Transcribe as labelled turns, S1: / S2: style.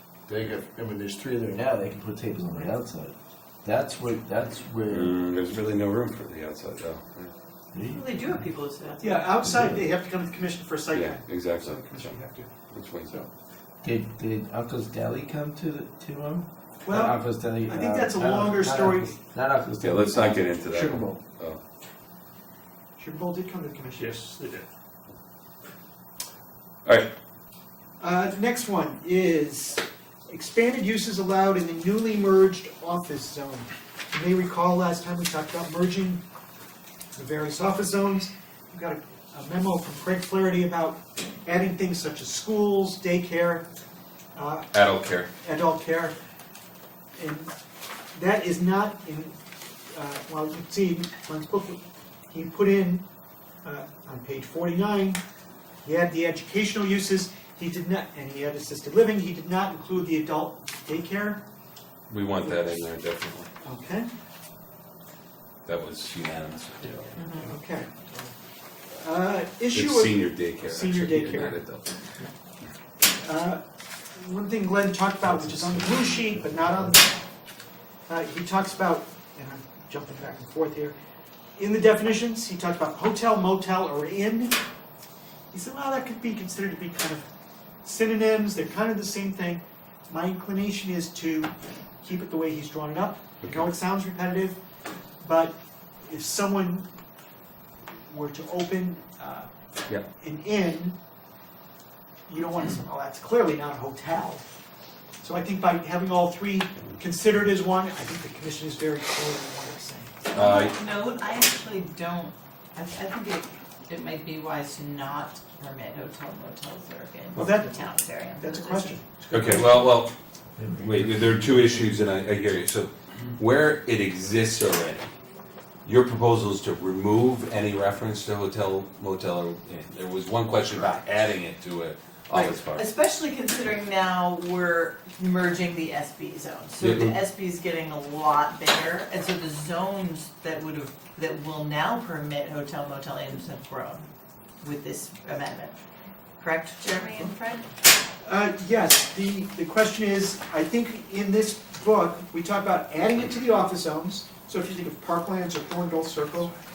S1: They got, I mean, there's three there now, they can put tables on the outside. That's where, that's where.
S2: Mm, there's really no room for the outside though.
S1: Mm.
S3: Well, they do have people who sit out.
S4: Yeah, outside, they have to come to the commission for a
S3: Oh,
S4: site
S2: Yeah,
S4: plan. So
S2: exactly.
S4: the commission would have to.
S2: Which way's up?
S1: Did, did Uncle's Deli come to, the to them?
S4: Well,
S1: Not Uncle's Deli.
S4: I think
S1: uh,
S4: that's a
S1: not Uncle-
S4: longer
S1: not
S4: story.
S1: Uncle's- Not Uncle's
S2: Yeah,
S1: Deli.
S2: let's not get into that.
S1: Sugar
S2: one.
S1: Bowl.
S2: Oh.
S4: Sugar Bowl did come to the commission.
S5: Yes, they did.
S2: All right,
S4: Uh, the next one is expanded uses allowed in the newly merged office zone. You may recall last time we talked about merging the various office zones. We got a- a memo from Craig Flaherty about adding things such as schools, daycare, uh,
S2: adult care.
S4: adult care. And that is not in, uh, well, you can see, Glenn's book, he put in, uh, on page forty-nine, he had the educational uses, he did not, and he had assisted living, he did not include the adult daycare,
S2: We want that in there definitely.
S4: okay,
S2: That was unanimous.
S4: okay. Uh, issue
S2: It's
S4: of.
S2: senior daycare.
S4: Senior
S2: actually, you're
S4: daycare.
S2: not adult.
S4: Uh, One thing Glenn talked about, which is on the blue sheet, but not on, uh, he talks about, and I'm jumping back and forth here, in the definitions, he talked about hotel, motel, or inn. He said, well, that could be considered to be kind of synonyms, they're kind of the same thing. My inclination is to keep it the way he's drawn it up. I know it sounds repetitive, but if someone were to open uh,
S2: Yeah.
S4: an inn, you don't want to say, oh, that's clearly not a hotel. So I think by having all three considered as one, I think the commission is very clear in what it's saying.
S2: Uh,
S3: No, I actually don't, I, I think it, it might be wise to not permit hotel motels that are in
S4: Well, that-
S3: the town area.
S4: That's a question.
S2: Okay, well, well, wait, there are two issues and I, I hear you. So where it exists already, your proposal is to remove any reference to hotel, motel, or inn. There was one question about adding it to a office
S3: Right,
S2: park.
S3: Especially considering now we're merging the SB zone, so the
S2: Mhm.
S3: SB is getting a lot bigger, and so the zones that would have, that will now permit hotel motel inns have grown with this amendment, correct, Jeremy and Fred?
S4: Uh, yes, the, the question is, I think in this book, we talk about adding it to the office zones. So if you think of Parklands or Thorndale Circle,